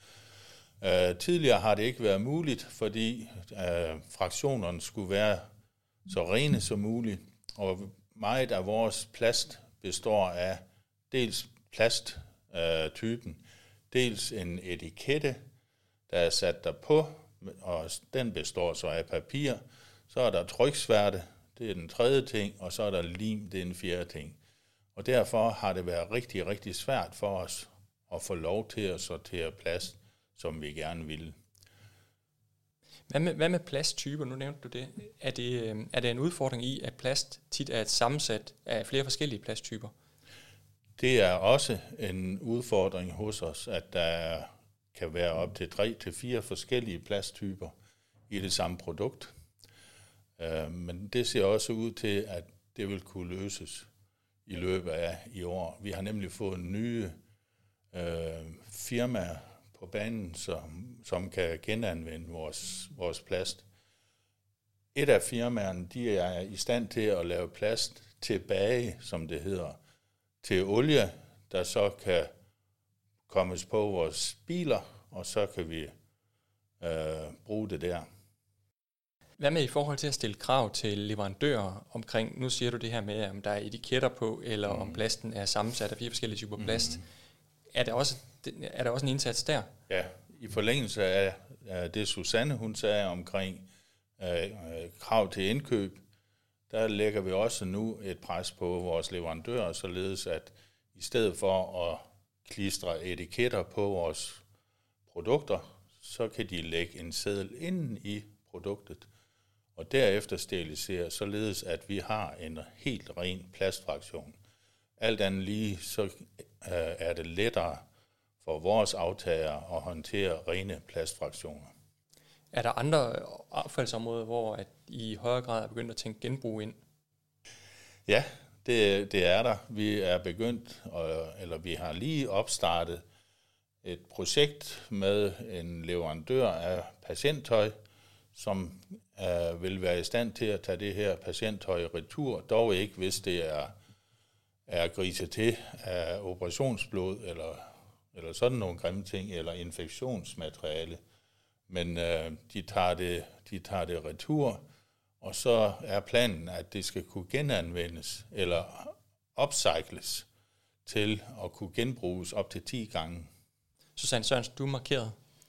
Øh, tidligere har det ikke været muligt, fordi øh, fraktionerne skulle være så rene som muligt, og meget af vores plast består af dels plasttypen, øh, dels en etikette, der er sat der på, og den består så af papir. Så er der tryksværte, det er den tredje ting, og så er der lim, det er den fjerde ting. Og derfor har det været rigtig, rigtig svært for os at få lov til at sortere plast, som vi gerne ville. Hvad med, hvad med plasttyper? Nu nævnte du det. Er, det. øh, er det en udfordring i, at plast tit er et sammensat af flere forskellige plasttyper? Det er også en udfordring hos os, at der kan være op til tre til fire forskellige plasttyper i det samme produkt. Øh, men det ser også ud til, at det vil kunne løses i løbet af i år. Vi har nemlig fået nye øh, firmaer på banen, som, som kan genanvende vores, vores plast. Et af firmaerne, de er i stand til at lave plast tilbage, som det hedder, til olie, der så kan kommes på vores biler, og så kan vi øh, bruge det der. Hvad med i forhold til at stille krav til leverandører omkring, nu siger du det her med, om der er etiketter på, eller mm. om plasten er sammensat af fire forskellige typer mm. plast. Er der, også, er der også en indsats der? Ja, i forlængelse af, det Susanne hun sagde omkring øh, krav til indkøb, der lægger vi også nu et pres på vores leverandører, således at i stedet for at klistre etiketter på vores produkter, så kan de lægge en seddel ind i produktet, og derefter sterilisere, således at vi har en helt ren plastfraktion. Alt andet lige, så øh, er det lettere for vores aftager at håndtere rene plastfraktioner. Er der andre affaldsområder, hvor at I i højere grad er begyndt at tænke genbrug ind? Ja, det, det er der. Vi er begyndt, eller vi har lige opstartet et projekt med en leverandør af patienttøj, som øh, vil være i stand til at tage det her patienttøj retur, dog ikke hvis det er, er grise til af operationsblod eller, eller sådan nogle grimme ting, eller infektionsmateriale. Men øh, de, tager det, de tager det retur, og så er planen, at det skal kunne genanvendes eller upcycles til at kunne genbruges op til 10 gange. Susanne Sørensen, du markerede markeret.